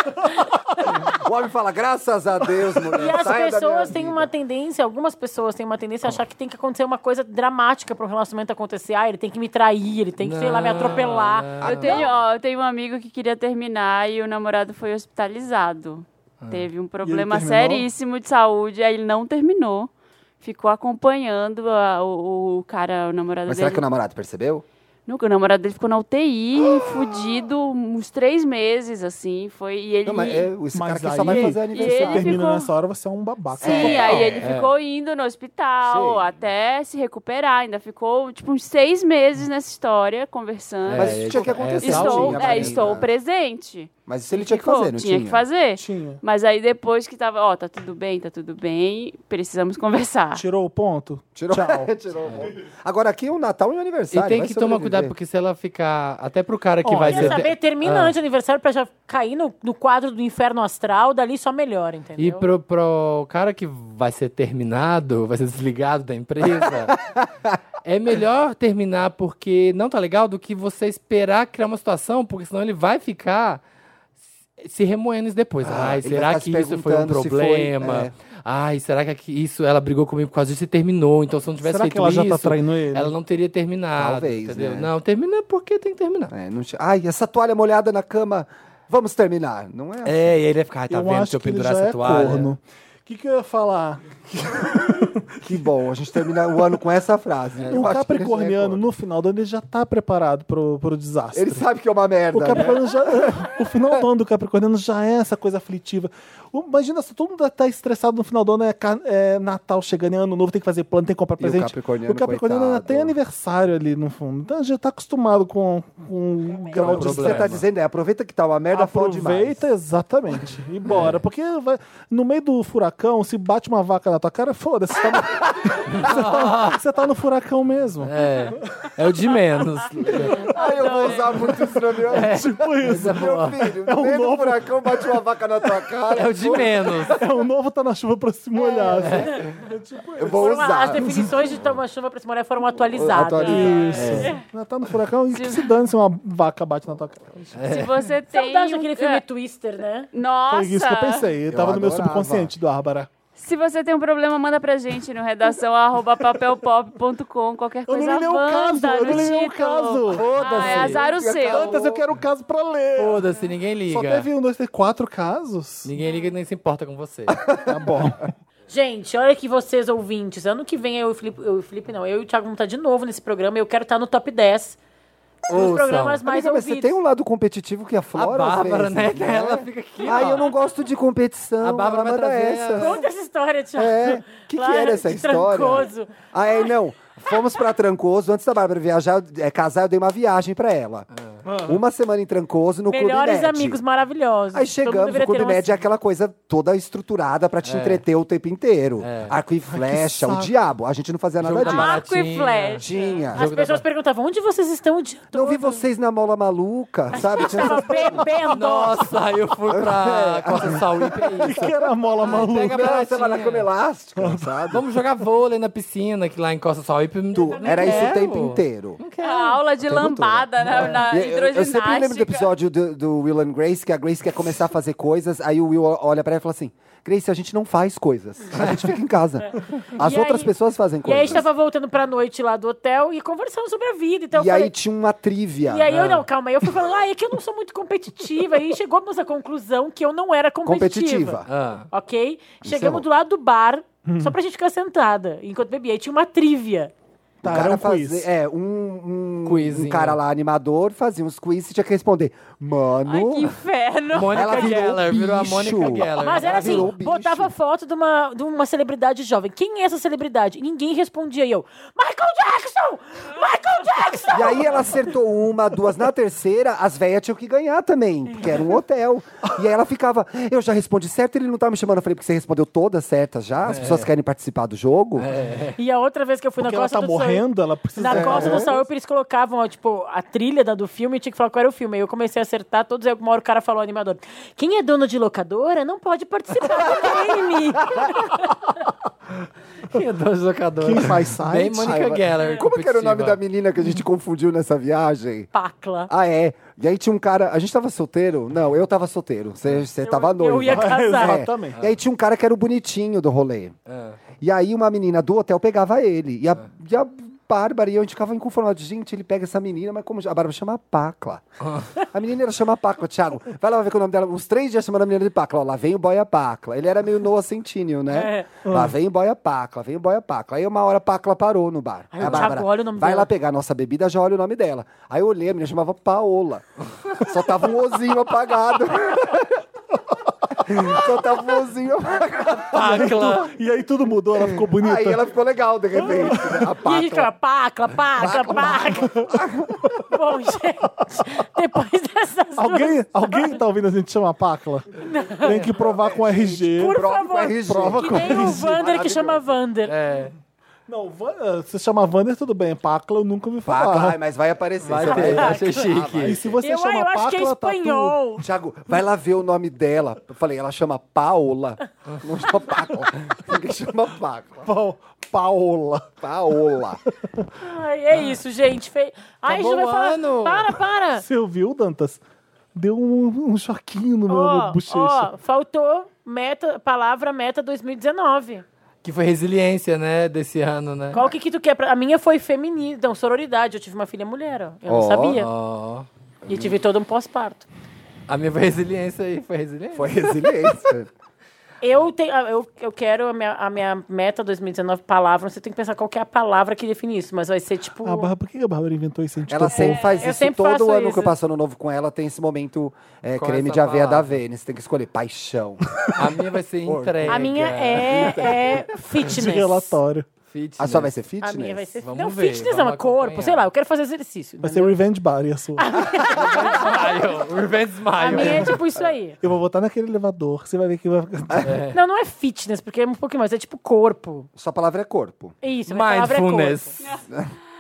o homem fala, graças a Deus, mulher. E as saia da minha pessoas têm vida." uma tendência, algumas pessoas têm uma tendência a achar que tem que acontecer uma coisa dramática para um relacionamento acontecer. Ah, ele tem que me trair, ele tem que, sei lá, me Não, atropelar. Eu tenho, ó, eu tenho um amigo que queria terminar e o namorado foi hospitalizado. Teve um problema terminou? seríssimo de saúde, aí ele não terminou. Ficou acompanhando a- o, o cara, o namorado Mas dele. será que o namorado percebeu? Nunca, o namorado dele ficou na UTI, fudido, uns três meses, assim, foi, e ele... Não, mas é, esse Mas cara que só aí- vai fazer e ele aniversário. Termina ficou- nessa hora, você é um babaca. Sim, aí ele ficou indo no hospital Sim. até se recuperar, ainda ficou, tipo, uns seis meses nessa história, conversando. Mas É, isso ele- tinha que acontecer. é, Estou, tinha, é, Marina. né? estou presente. Mas isso ele tinha que Ficou, fazer, não tinha? Tinha que fazer. Tinha. Mas aí depois que tava, ó, tá tudo bem, tá tudo bem, precisamos conversar. Tirou o ponto? Tirou, Tchau. tirou o ponto. Agora aqui é o Natal e o E aniversário. tem vai que tomar sobreviver. cuidado, porque se ela ficar. Até pro cara que Ó, vai quer ser. Quer saber? Termina Ah. antes do aniversário pra já cair no, no quadro do inferno astral, dali só melhora, entendeu? E pro, pro cara que vai ser terminado, vai ser desligado da empresa, é melhor terminar porque não tá legal do que você esperar criar uma situação, porque senão ele vai ficar se- se remoendo isso depois. Ah, Ai, ele vai será ficar se que isso foi um perguntando se foi, problema? é. Ai, será que aqui- isso ela brigou comigo por causa disso e terminou? Então se eu não tivesse Será feito que ela já tá isso, traindo ele? ela não teria terminado. Talvez, entendeu? né? Não, termina porque tem que terminar. É, não tinha- Ai, essa toalha molhada na cama, vamos terminar. Não é? É, e aí ele vai ficar, "Ai, tá eu vendo acho se eu que ele pendurar já essa é toalha? corno. O que, que eu ia falar? Que bom, a gente termina o ano com essa frase. Eu o acho que ele um já é Capricorniano, corno. no final do ano, ele já tá preparado pro, pro desastre. Ele sabe que é uma merda. O Capricorniano já. é. o final do ano do Capricorniano já é essa coisa aflitiva. O- imagina só, todo mundo tá estressado no final do ano, é, ca- é Natal chegando, é ano novo, tem que fazer plano, tem que comprar E o presente. Capricorniano, O Capricorniano ainda coitado. tem aniversário ali no fundo. Então já tá acostumado com, com o grau Né? O de que você tá dizendo é aproveita que tá uma merda, fode demais. Aproveita, exatamente. E bora. Porque vai- no meio do furacão, se bate uma vaca na tua cara, foda-se. Você, tá no- você tá- você tá no furacão mesmo. É, é o de menos. Ai, eu vou usar muito isso na minha... Tipo isso. Meu filho, É um no meio do novo- furacão, bate uma vaca na tua cara. É o de eu vou- menos. É o novo tá na chuva pra se molhar. assim. Eu vou Foram- usar. as definições de tomar chuva pra se molhar foram atualizadas. Atualizadas. Isso. Tá no furacão e que se dane se uma vaca bate na tua cara. Se você tem. Saudade um- daquele filme é. Twister, né? Foi isso que eu Nossa! pensei. Eu tava no meu adorava. subconsciente do Árbara. Se você tem um problema, manda pra gente no redação arroba papelpop.com, qualquer Eu coisa. não li nenhum caso. banda Eu não no li nenhum título. caso. Ah, é azar o seu. Antes eu quero o caso pra ler. Foda-se, ninguém liga. Só teve um, dois, três, quatro um. casos. Ninguém liga e nem se importa com você. Tá bom. Gente, olha que vocês ouvintes. Ano que vem eu e o Felipe, eu e o Felipe não, eu e o Thiago vão estar de novo nesse programa. Eu quero estar no top 10 dos Ouçam. programas mais Amiga, mas você ouvidos. tem um lado competitivo que a A Flora Bárbara, fez, né? Ela fica aqui. Ai, ó. eu não gosto de competição. A Bárbara ela vai manda trazer essa. Conta essa história, Thiago. É, o que, que Lá era essa de história? Trancoso. Ah, é, não. Fomos pra Trancoso. Antes da Bárbara viajar, eu- é, casar, eu dei uma viagem pra ela. Uma semana em Trancoso, no Clube Melhores Med. amigos maravilhosos. Aí Todo mundo chegamos, deveria o Clube ter uma- Med é aquela coisa toda estruturada pra É. te entreter o tempo inteiro. Arco e flecha, o saco. diabo. A gente não fazia nada Jogo disso. da Arco e Baratinha. flecha. Tinha. As pessoas perguntavam, onde vocês estão o dia Não todo? vi vocês na mola maluca, sabe? Tinha essas- bebendo. Nossa, eu fui pra Costa Saúl e é O isso. que era a Ah, mola maluca? tá. Pega a Não, você vai na baratinha. cama elástica, sabe? Vamos jogar vôlei na piscina, que lá em Costa Sauípe. Tu, Era isso o tempo inteiro. Hum, A aula de lambada na, na E Eu, eu hidroginástica. sempre lembro do episódio do, do Will and Grace, que a Grace quer começar a fazer coisas, aí o Will olha pra ela e fala assim: Grace, a gente não faz coisas, a gente fica em casa. As É. E outras aí- pessoas fazem E aí a gente tá coisas. tava voltando pra noite lá do hotel e conversando sobre a vida. Então eu E aí falei, tinha uma trivia. E aí eu, não, calma aí, eu fui falando, ah, é que eu não sou muito competitiva. E chegamos à conclusão que eu não era competitiva. competitiva. Ah, Ok? bom. Chegamos do lado do bar, Uhum. só pra gente ficar sentada, enquanto bebia. E tinha uma trivia. O Tá, era cara um quiz. fazia, é, um, um, Quizinho. um cara lá animador fazia uns quiz e tinha que responder. Ai, que Mano, inferno. Mônica Ela virou Geller, virou a bicho. Mônica é Geller. Mas era ela assim, virou bicho. botava foto de uma, de uma celebridade jovem. Quem é essa celebridade? E ninguém respondia. E eu, Michael Jackson! Michael Jackson! e aí ela acertou uma, duas. Na terceira, as velhas tinham que ganhar também, porque era um hotel. E aí ela ficava, eu já respondi certo, ele não tá me chamando. Eu falei, porque você respondeu todas certas já? É. As pessoas querem participar do jogo? E a outra vez que eu fui Porque na ela Costa tá do Sol- morrendo, ela precisa. Na Costa do Saúl, eles colocavam, ó, tipo, a trilha da, do filme e tinha que falar qual era o filme. Aí eu comecei a acertar todos, aí uma hora o cara falou, o animador, quem é dono de locadora não pode participar do game. Tinha dois jogadores. Quem faz site? Bem Mônica Geller. é Como que era o nome da competitiva. menina que a gente confundiu nessa viagem? Pacla. Ah, é. E aí tinha um cara. A gente tava solteiro? Não, eu tava solteiro. Você você tava noivo. É. eu ia casar. Exatamente. E aí tinha um cara que era o bonitinho do rolê. E aí uma menina do hotel pegava ele. E a, e a Bárbara e eu a gente ficava inconformado. Gente, ele pega essa menina, mas como a Bárbara chama Pacla. A menina era chama Pacla, Thiago. Vai lá ver que o nome dela. Uns três dias chamando a menina de Pacla. Ó, lá vem o boia Pacla. Ele era meio Noah Centineo, né? Lá vem o boia Pacla, vem o boia Pacla. Aí uma hora a Pacla parou no bar. Aí a o Thiago olha o nome Ah, vai dela." lá pegar a nossa bebida, já olha o nome dela. Aí eu olhei, a menina chamava Paola. Só tava um ozinho apagado. Só tava um ozinho apagado. Ah, Pacla. E aí tudo mudou, ela ficou bonita. Aí ela ficou legal, de repente. né? A E a gente Pacla. ficava, pacla, pacla, pacla. Bom, gente, depois dessas Alguém, duas... alguém que tá ouvindo a gente chama Pacla? Tem que provar com RG. Por Prova com favor, RG. Prova que com nem o RG. Vander que chama Vander. É. Não, Van- se chama Vander, tudo bem. Pacla, eu nunca ouvi Pacla, falar. ai, mas vai aparecer. Vai você ter, vai. achei E chique. se você eu, chama eu Pacla, acho que é tá tu- espanhol. Tiago, vai lá ver o nome dela. Eu falei, ela chama Paola. Não chama Pacla. Ninguém chama Pacla. Pau- Paola. Paola. Ai, é isso, gente. Fe... Ai, a gente Acabou vai o falar... ano. Para, para. Você ouviu, Dantas? Deu um, um choquinho no meu Ó, bochecha. ó, faltou meta, palavra meta 2019. Que foi resiliência, né, desse ano, né? Qual que, que tu quer? Pra... A minha foi feminina, não, sororidade. Eu tive uma filha mulher, ó. Eu não Ó. sabia. Ó. E tive todo um pós-parto. A minha foi resiliência aí, foi resiliência. Foi resiliência. Eu, tenho, ah, eu, eu quero a minha, a minha meta 2019, palavra. Você tem que pensar qual que é a palavra que define isso, mas vai ser tipo. Ah, A Bárbara, por que a Bárbara inventou isso? A gente Ela tocou? sempre faz eu isso. sempre faço Todo ano isso. que eu passo ano novo com ela, tem esse momento é, Com creme essa de aveia da palavra. Vênus. Tem que escolher paixão. A minha vai ser entrega. a minha é, é de fitness. relatório. Fitness. A sua vai ser fitness? Né? A minha vai ser. Vamos não, ver, fitness é vamos uma corpo, acompanhar. sei lá, eu quero fazer exercício. Vai ser entendeu? Revenge Body a sua. Smile. Revenge Smile. um A minha é tipo isso aí. Eu vou botar naquele elevador, você vai ver que vai ficar... assim. Não, não é fitness, porque é um pouquinho mais, é tipo corpo. Sua palavra é corpo. É Isso, minha palavra é corpo. Mindfulness.